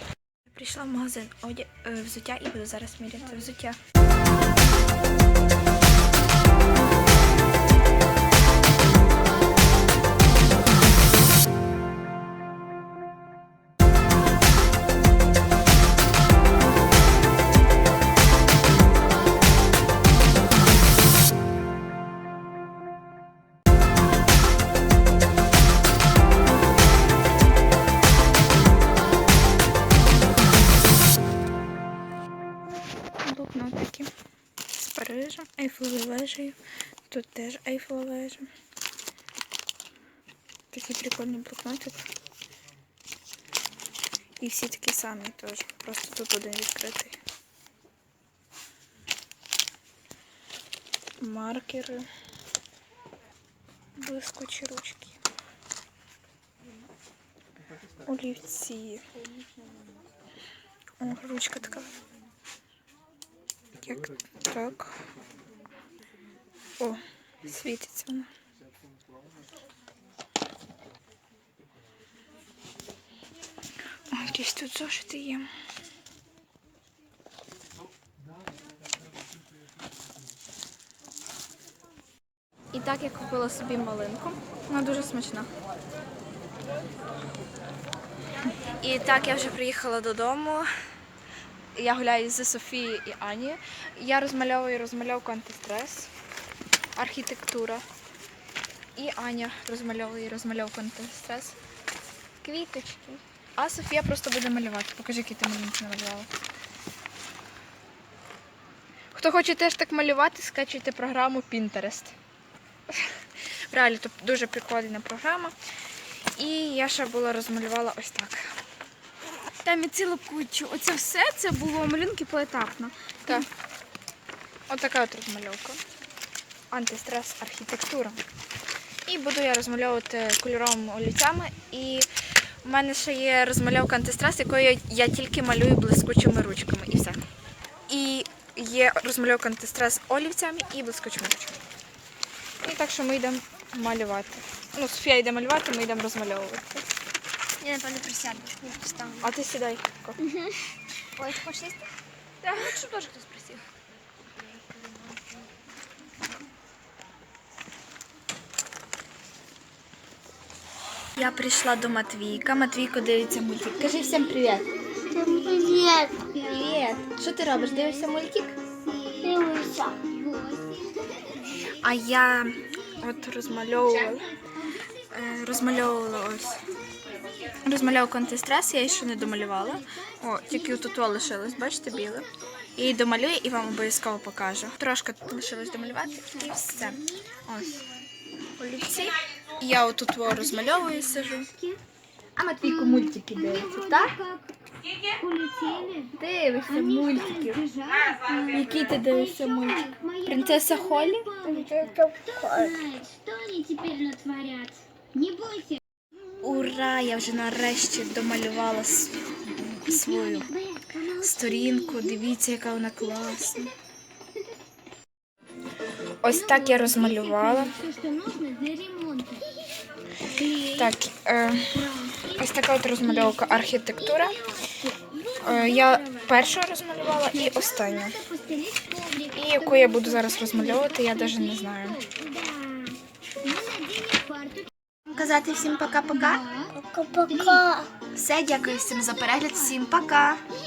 Прийшла в магазин е, взуття і буду зараз міряти взуття. Ейфелевою вежею. Тут теж Ейфелева вежа. Такий прикольний блокнотик. І всі такі самі теж. Просто тут один відкритий. Маркери. Блискучі ручки. Олівці. О, ручка така. Як так. О, світиться вона. О, якісь тут зошити є. І так я купила собі малинку. Вона дуже смачна. І так я вже приїхала додому. Я гуляю з Софією і Ані. Я розмальовую розмальовку антистрес, архітектура. І Аня розмальовує розмальовку антистрес. Квіточки. А Софія просто буде малювати. Покажи, який ти малюнок намалювала. Хто хоче теж так малювати, скачуйте програму Pinterest. Реально, тут дуже прикольна програма. І я ще була розмалювала ось так. Там і цілу кучу. Оце все це було малюнки поетапно. Так. Ось така от розмальовка. Антистрес архітектура. І буду я розмальовувати кольоровими олівцями. І в мене ще є розмальовка антистрес, якою я тільки малюю блискучими ручками. І все. І є розмальовка антистрес олівцями і блискучими ручками. І так що ми йдемо малювати. Ну, Софія йде малювати, ми йдемо розмальовувати. Я напевно присяду. Не поставлю. А ти сідай. Ой, ти хочеш сісти? Так, щоб теж хтось присів. Я прийшла до Матвійка. Матвійко дивиться мультик. Кажи всім привіт. Привет. Привіт. Що ти робиш? Дивишся мультик? Дивися. А я от розмальовувала. е, Розмальовувала ось. Розмальовувала антистрес, я її ще не домалювала. О, тільки тут лишилось, бачите, біле. Я її домалюю і вам обов'язково покажу. Трошки тут лишилось домалювати і все. Ось. Олівці. Я отут розмальовую сижу. А Матвійко мультики дивиться, так? Дивишся мультики. Який ти дивишся мультик? Принцеса Холлі? Знает, что они теперь натворят. Не бойся. Ура! Я вже нарешті домалювала с- свою сторінку. Дивіться, яка вона класна. Ось так я розмалювала. Так, е, ось така от розмальовка архітектура. Е, я першу розмалювала і останню. І яку я буду зараз розмальовувати, я навіть не знаю. Казати всім пока-пока. Пока-пока. Все, дякую всім за перегляд. Всім пока.